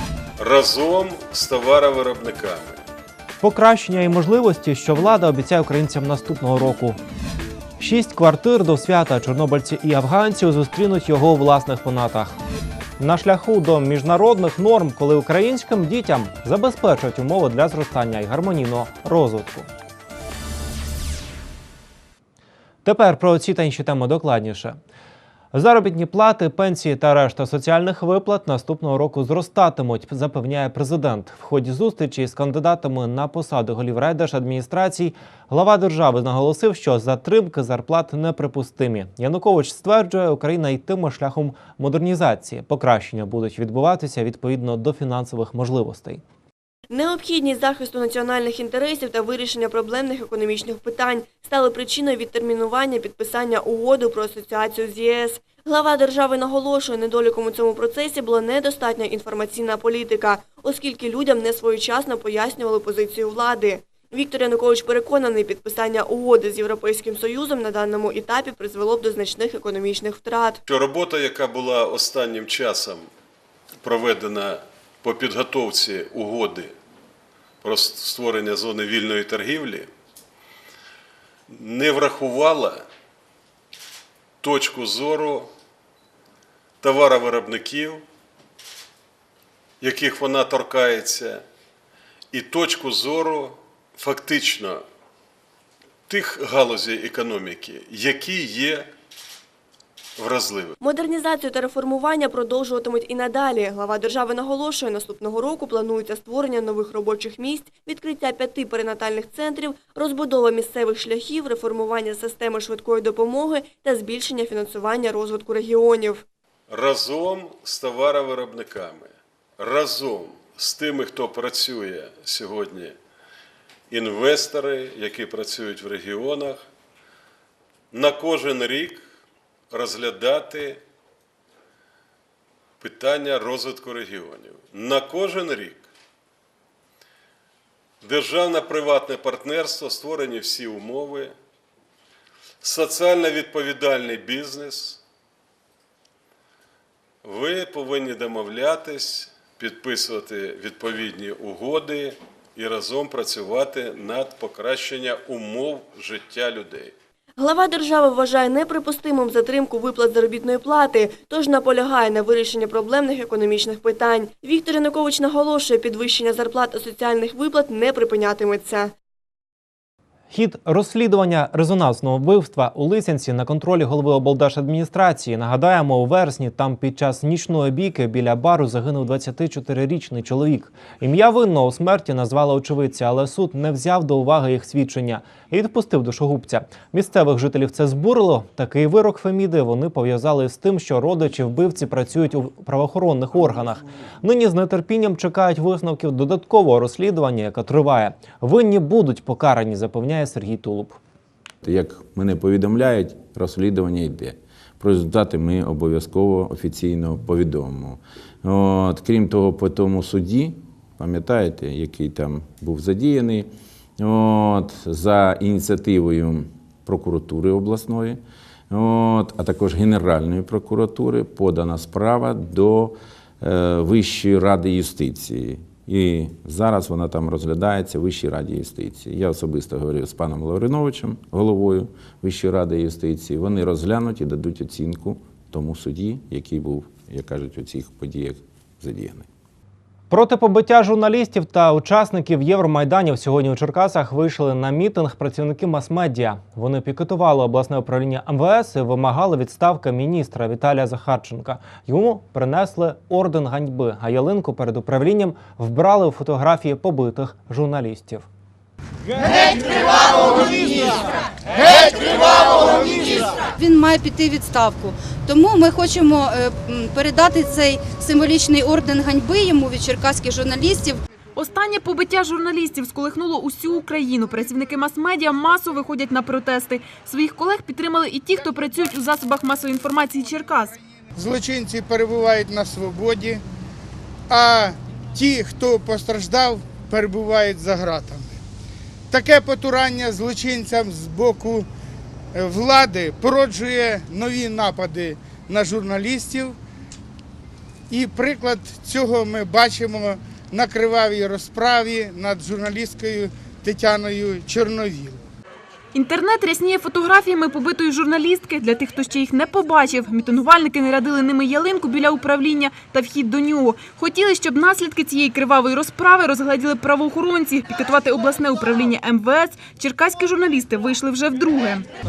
разом з товаровиробниками. Покращення і можливості, що влада обіцяє українцям наступного року. Шість квартир до свята чорнобильці і афганці зустрінуть його у власних пенатах. На шляху до міжнародних норм, коли українським дітям забезпечать умови для зростання і гармонійного розвитку. Тепер про ці та інші теми докладніше. Заробітні плати, пенсії та решта соціальних виплат наступного року зростатимуть, запевняє президент. В ході зустрічі з кандидатами на посади голів райдержадміністрацій глава держави наголосив, що затримки зарплат неприпустимі. Янукович стверджує, Україна йтиме шляхом модернізації. Покращення будуть відбуватися відповідно до фінансових можливостей. Необхідність захисту національних інтересів та вирішення проблемних економічних питань стали причиною відтермінування підписання угоди про асоціацію з ЄС. Глава держави наголошує, недоліком у цьому процесі була недостатня інформаційна політика, оскільки людям не своєчасно пояснювали позицію влади. Віктор Янукович переконаний, підписання угоди з Європейським Союзом на даному етапі призвело б до значних економічних втрат. Робота, яка була останнім часом проведена по підготовці угоди про створення зони вільної торгівлі, не врахувала точку зору товаровиробників, яких вона торкається, і точку зору фактично тих галузей економіки, які є вразливими. Модернізацію та реформування продовжуватимуть і надалі. Глава держави наголошує, наступного року планується створення нових робочих місць, відкриття п'яти перинатальних центрів, розбудова місцевих шляхів, реформування системи швидкої допомоги та збільшення фінансування розвитку регіонів. разом з товаровиробниками, разом з тими, хто працює сьогодні, інвестори, які працюють в регіонах, на кожен рік розглядати питання розвитку регіонів. На кожен рік. Державно-приватне партнерство, створені всі умови, соціально відповідальний бізнес – ви повинні домовлятись, підписувати відповідні угоди і разом працювати над покращенням умов життя людей. Глава держави вважає неприпустимим затримку виплат заробітної плати, тож наполягає на вирішення проблемних економічних питань. Віктор Янукович наголошує, підвищення зарплат та соціальних виплат не припинятиметься. Хід розслідування резонансного вбивства у Лисянці на контролі голови облдержадміністрації. Нагадаємо, у вересні там під час нічної бійки біля бару загинув 24-річний чоловік. Ім'я винного у смерті назвала очевидця, але суд не взяв до уваги їх свідчення і відпустив душогубця. Місцевих жителів це збурило. Такий вирок Феміди вони пов'язали з тим, що родичі вбивці працюють у правоохоронних органах. Нині з нетерпінням чекають висновків додаткового розслідування, яке триває. Винні будуть покарані, запевняє Сергій Тулуб. Як мене повідомляють, розслідування йде. Про результати ми обов'язково офіційно повідомимо. От, крім того, по тому суді, пам'ятаєте, який там був задіяний, от, за ініціативою прокуратури обласної, от, а також Генеральної прокуратури подана справа до е, Вищої ради юстиції. І зараз вона там розглядається в Вищій раді юстиції. Я особисто говорив з паном Лавриновичем, головою Вищої ради юстиції. Вони розглянуть і дадуть оцінку тому суді, який був, як кажуть, у цих подіях задіяний. Проти побиття журналістів та учасників Євромайданів сьогодні у Черкасах вийшли на мітинг працівники мас-медіа. Вони пікетували обласне управління МВС і вимагали відставки міністра Віталія Захарченка. Йому принесли орден ганьби, а ялинку перед управлінням вбрали у фотографії побитих журналістів. Він має піти відставку. Тому ми хочемо е, передати цей символічний орден ганьби йому від черкаських журналістів. Останнє побиття журналістів сколихнуло усю Україну. Працівники мас-медіа масово виходять на протести. Своїх колег підтримали і ті, хто працюють у засобах масової інформації Черкас. Злочинці перебувають на свободі, а ті, хто постраждав, перебувають за ґратами. Таке потурання злочинцям з боку е, влади породжує нові напади на журналістів. І приклад цього ми бачимо на кривавій розправі над журналісткою Тетяною Чорновіл. Інтернет рясніє фотографіями побитої журналістки. Для тих, хто ще їх не побачив, мітингувальники нарядили ними ялинку біля управління та вхід до нього. Хотіли, щоб наслідки цієї кривавої розправи розгляділи правоохоронці. Пікетувати обласне управління МВС черкаські журналісти вийшли вже вдруге.